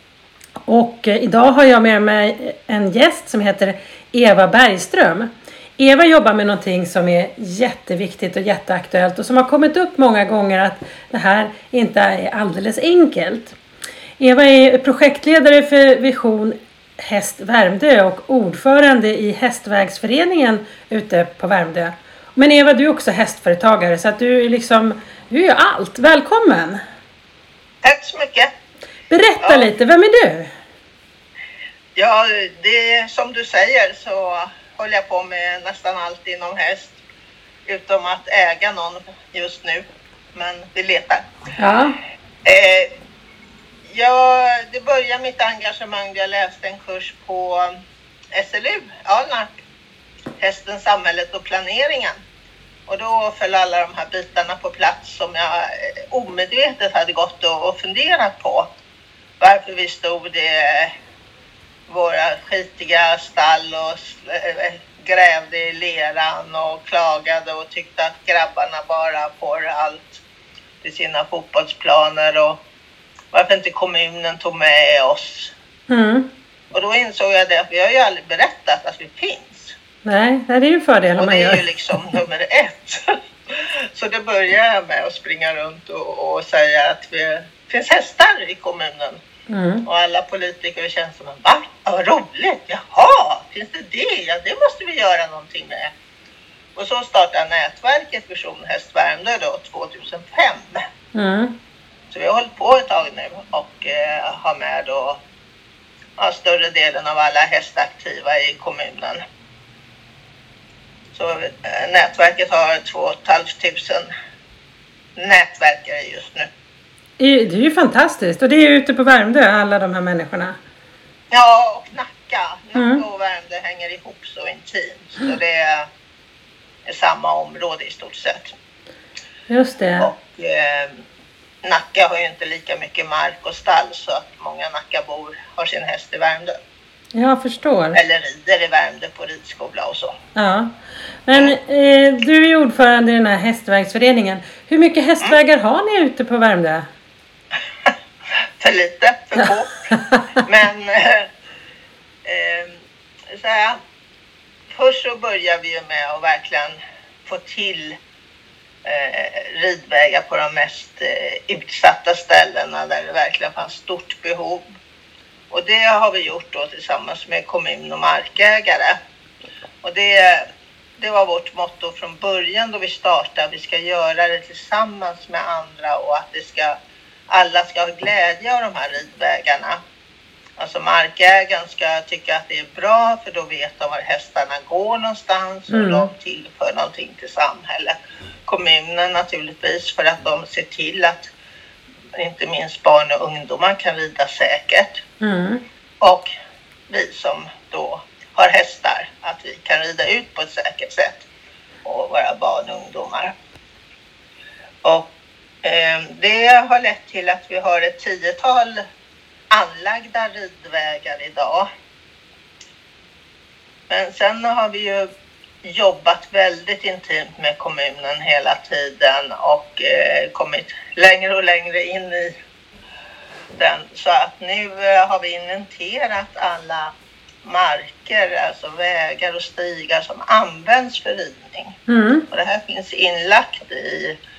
Och eh, idag har jag med mig en gäst som heter Eva Bergström. Eva jobbar med någonting som är jätteviktigt och jätteaktuellt och som har kommit upp många gånger att det här inte är alldeles enkelt. Eva är projektledare för Vision Häst Värmdö och ordförande i Hästvägsföreningen ute på Värmdö. Men Eva, du är också hästföretagare så att du är liksom, du är allt. Välkommen! Tack så mycket! Berätta Ja. lite, vem är du? Ja, det som du säger så håller jag på med nästan allt inom häst. Utom att äga någon just nu. Men vi letar. Ja, Eh, jag, det började mitt engagemang när jag läste en kurs på SLU, Alnarp. Hästen, samhället och planeringen. Och då föll alla de här bitarna på plats som jag eh, omedvetet hade gått och, funderat på. Varför vi stod i eh, våra skitiga stall och eh, grävde i leran och klagade och tyckte att grabbarna bara får allt till sina fotbollsplaner och varför inte kommunen tog med oss. mm. Och då insåg jag det att vi har ju aldrig berättat att vi finns. Nej, det är ju en fördel om Och man det är gör. ju liksom nummer ett. Så det började jag med att springa runt och, och säga att det finns hästar i kommunen. Mm. Och alla politiker och tjänstemän, va? Vad roligt! Jaha, finns det det? Ja, det måste vi göra någonting med. Och så startade nätverket Vision Häst Värmdö då 2005. Mm. Så vi har hållit på ett tag nu och eh, har med då ja, större delen av alla hästaktiva i kommunen. Så eh, nätverket har 2 500 nätverkare just nu. Det är ju fantastiskt och det är ute på Värmdö, alla de här människorna. Ja, och Nacka. Nacka Mm. och Värmdö hänger ihop så intimt. Så det är, är samma område i stort sett. Just det. Och eh, Nacka har ju inte lika mycket mark och stall så att många Nackabor har sin häst i Värmdö. Jag förstår. Eller rider i Värmdö på ridskola och så. Ja. Men eh, du är ordförande i den här hästvägsföreningen. Hur mycket hästvägar har ni ute på Värmdö? För lite, för få. Men eh, eh, så här, först så börjar vi ju med att verkligen få till eh, ridvägar på de mest eh, utsatta ställena där det verkligen fanns stort behov. Och det har vi gjort då tillsammans med kommun och markägare. Och det, det var vårt motto från början då vi startade. Vi ska göra det tillsammans med andra och att det ska, alla ska ha glädje av de här ridvägarna. Alltså markägaren ska tycka att det är bra för då vet de var hästarna går någonstans och Mm. de tillför någonting till samhället. Kommunen naturligtvis för att de ser till att inte minst barn och ungdomar kan rida säkert. Mm. Och vi som då har hästar, att vi kan rida ut på ett säkert sätt och våra barn och ungdomar. Och eh, det har lett till att vi har ett tiotal anlagda ridvägar idag. Men sen har vi ju jobbat väldigt intimt med kommunen hela tiden och eh, kommit längre och längre in i den. Så att nu eh, har vi inventerat alla marker, alltså vägar och stigar som används för ridning. Mm. Och det här finns inlagt i